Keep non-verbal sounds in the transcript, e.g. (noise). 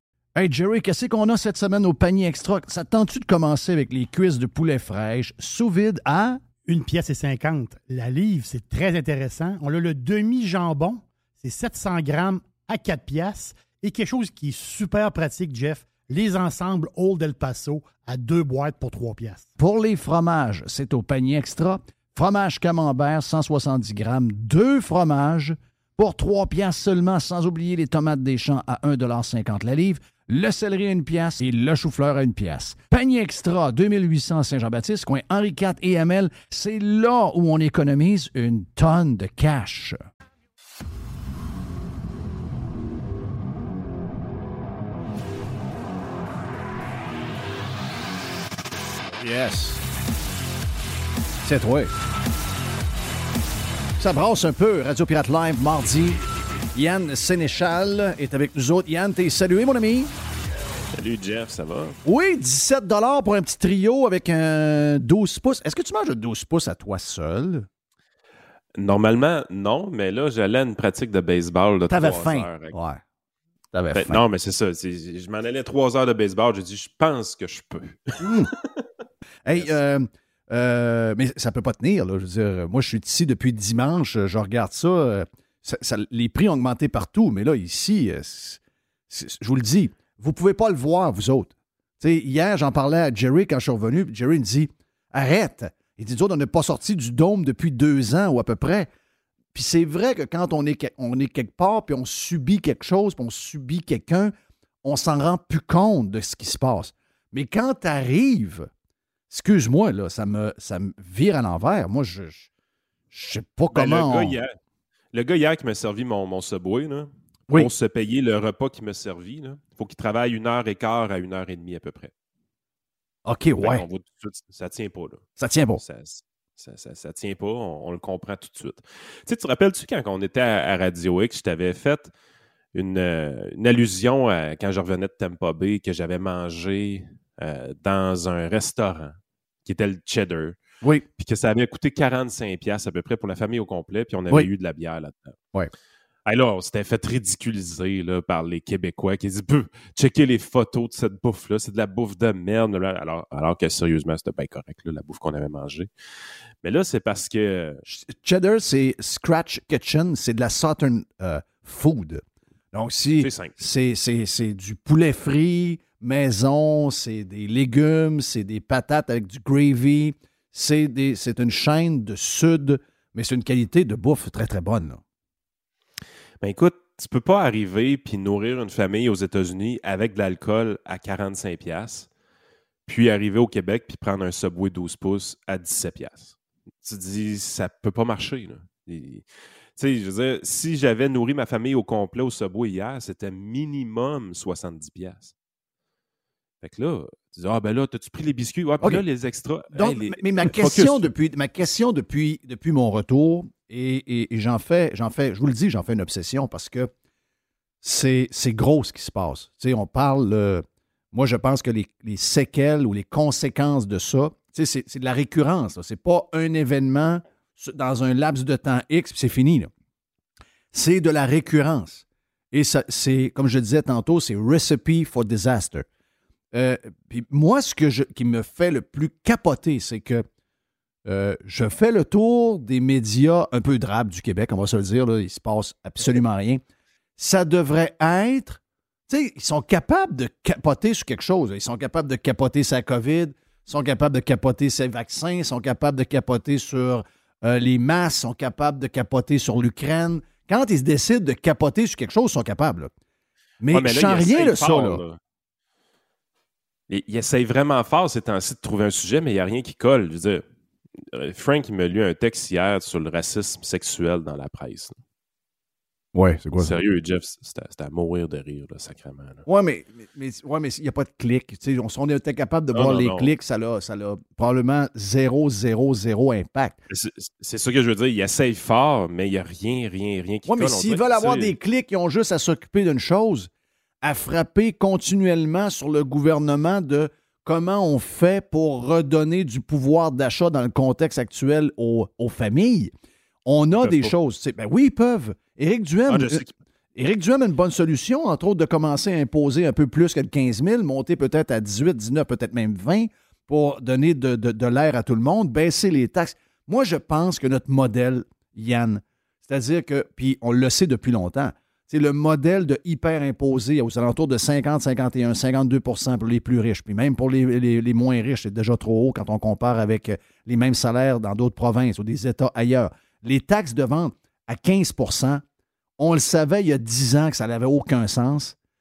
Hey Jerry, qu'est-ce qu'on a cette semaine au panier extra? Ça tente-tu de commencer avec les cuisses de poulet fraîche sous vide à? Une pièce et 50. La livre, c'est très intéressant. On a le demi-jambon, c'est 700 grammes à 4 pièces. Et quelque chose qui est super pratique, Jeff, les ensembles Old El Paso à deux boîtes pour 3 pièces. Pour les fromages, c'est au panier extra. Fromage camembert, 170 grammes, deux fromages pour 3 pièces seulement, sans oublier les tomates des champs à 1,50 la livre, le céleri à une pièce et le chou-fleur à une pièce. Panier extra, 2800 Saint-Jean-Baptiste, coin Henri IV et ML, c'est là où on économise une tonne de cash. Yes. C'est toi. Ça brasse un peu. Radio Pirate Live, mardi. Yann Sénéchal est avec nous autres. Yann, t'es salué, mon ami? Salut, Jeff, ça va? Oui, 17 pour un petit trio avec un 12 pouces. Est-ce que tu manges un 12 pouces à toi seul? Normalement, non, mais là, j'allais à une pratique de baseball de T'avais faim. heures. Ouais. T'avais Ben, faim. non, mais c'est ça. Je m'en allais trois heures de baseball. J'ai dit, je pense que je peux. (laughs) Hey, euh, euh, mais ça peut pas tenir, là. Je veux dire, moi, je suis ici depuis dimanche, je regarde ça, euh, les prix ont augmenté partout, mais là, ici, euh, je vous le dis, vous pouvez pas le voir, vous autres. Hier, j'en parlais à Jerry quand je suis revenu, Jerry me dit Arrête! Il dit on n'est pas sorti du dôme depuis deux ans ou à peu près. Puis c'est vrai que quand on est, on est quelque part, puis on subit quelque chose, puis on subit quelqu'un, on s'en rend plus compte de ce qui se passe. Mais quand tu arrives, excuse-moi, là, ça me, ça me vire à l'envers. Moi, je je sais pas Ben, comment. le, gars on- hier, le gars hier qui m'a servi mon, mon Subway, là, Oui. pour se payer le repas qu'il m'a servi, il faut qu'il travaille une heure et quart à une heure et demie à peu près. OK, Fait ouais, voit tout de suite, ça tient pas. Là. ça tient bon. Ça, ça, ça- ça tient pas, on, on le comprend tout de suite. Tu sais, tu te rappelles-tu quand on était à, à Radio X, je t'avais fait une, euh, une allusion à quand je revenais de Tampa Bay, que j'avais mangé euh, dans un restaurant qui était le Cheddar, Oui, puis que ça avait coûté 45$ piastres à peu près pour la famille au complet, puis on avait Oui. eu de la bière là-dedans. Oui. Là, on s'était fait ridiculiser là, par les Québécois qui disaient Peu, checker les photos de cette bouffe-là, c'est de la bouffe de merde. Alors, alors que sérieusement, c'était bien correct, là, la bouffe qu'on avait mangée. Mais là, c'est parce que Cheddar, c'est Scratch Kitchen, c'est de la Southern euh, food. Donc, si c'est du poulet frit, maison, c'est des légumes, c'est des patates avec du gravy, c'est, une chaîne de sud, mais c'est une qualité de bouffe très, très bonne. Ben écoute, tu peux pas arriver puis nourrir une famille aux États-Unis avec de l'alcool à 45$, piastres, puis arriver au Québec puis prendre un Subway 12 pouces à 17$. piastres. Tu dis, ça peut pas marcher. Là. Je veux si j'avais nourri ma famille au complet au Subway hier, c'était minimum 70$. Fait que là, tu dis, ah ben là, t'as-tu pris les biscuits? Ouais, puis là, les extras. Donc, hey, les- mais- ma focus. question, depuis, ma question depuis, depuis mon retour, et, et- et j'en fais, j'en fais, je vous le dis, j'en fais une obsession parce que c'est, c'est gros ce qui se passe. Tu sais, on parle, euh, moi je pense que les, les séquelles ou les conséquences de ça, tu sais, c'est, c'est de la récurrence. C'est pas un événement dans un laps de temps X, puis c'est fini. là. C'est de la récurrence. Et ça, c'est, comme je disais tantôt, c'est recipe for disaster. Euh, puis moi, ce que je, qui me fait le plus capoter, c'est que euh, je fais le tour des médias un peu drabes du Québec, on va se le dire, là, il se passe absolument rien. Ça devrait être, sais, ils sont capables de capoter sur quelque chose. Ils sont capables de capoter sa COVID, ils sont capables de capoter ses vaccins, ils sont capables de capoter sur euh, les masses, ils sont capables de capoter sur l'Ukraine. Quand ils se décident de capoter sur quelque chose, ils sont capables. Mais, je sens rien de ça. Là. Il, essaye vraiment fort ces temps-ci de trouver un sujet, mais il n'y a rien qui colle. Je veux dire, euh, Frank, il m'a lu un texte hier sur le racisme sexuel dans la presse. Ouais, c'est quoi ça? Sérieux, Jeff, c'était à mourir de rire, là, sacrément. Ouais, mais il ouais, mais n'y a pas de clics. On, on était capable de voir les clics, ça a, ça a probablement 0, 0, 0 impact. C'est ça que je veux dire. Il essaye fort, mais il n'y a rien, rien, rien qui Ouais, mais s'ils veulent avoir des clics, ils ont juste à s'occuper d'une chose à frapper continuellement sur le gouvernement de comment on fait pour redonner du pouvoir d'achat dans le contexte actuel aux, familles. On a des choses. Ben oui, ils peuvent. Éric Duhem, ah, euh, Duhem a une bonne solution, entre autres, de commencer à imposer un peu plus que 15 000, monter peut-être à 18, 19, peut-être même 20 pour donner de, de l'air à tout le monde, baisser les taxes. Moi, je pense que notre modèle, Yann, c'est-à-dire que, puis on le sait depuis longtemps, c'est le modèle de hyper imposé aux alentours de 50, 51, 52% pour les plus riches. Puis même pour les, moins riches, c'est déjà trop haut quand on compare avec euh, les mêmes salaires dans d'autres provinces ou des États ailleurs. Les taxes de vente à 15% on le savait il y a 10 ans que ça n'avait aucun sens.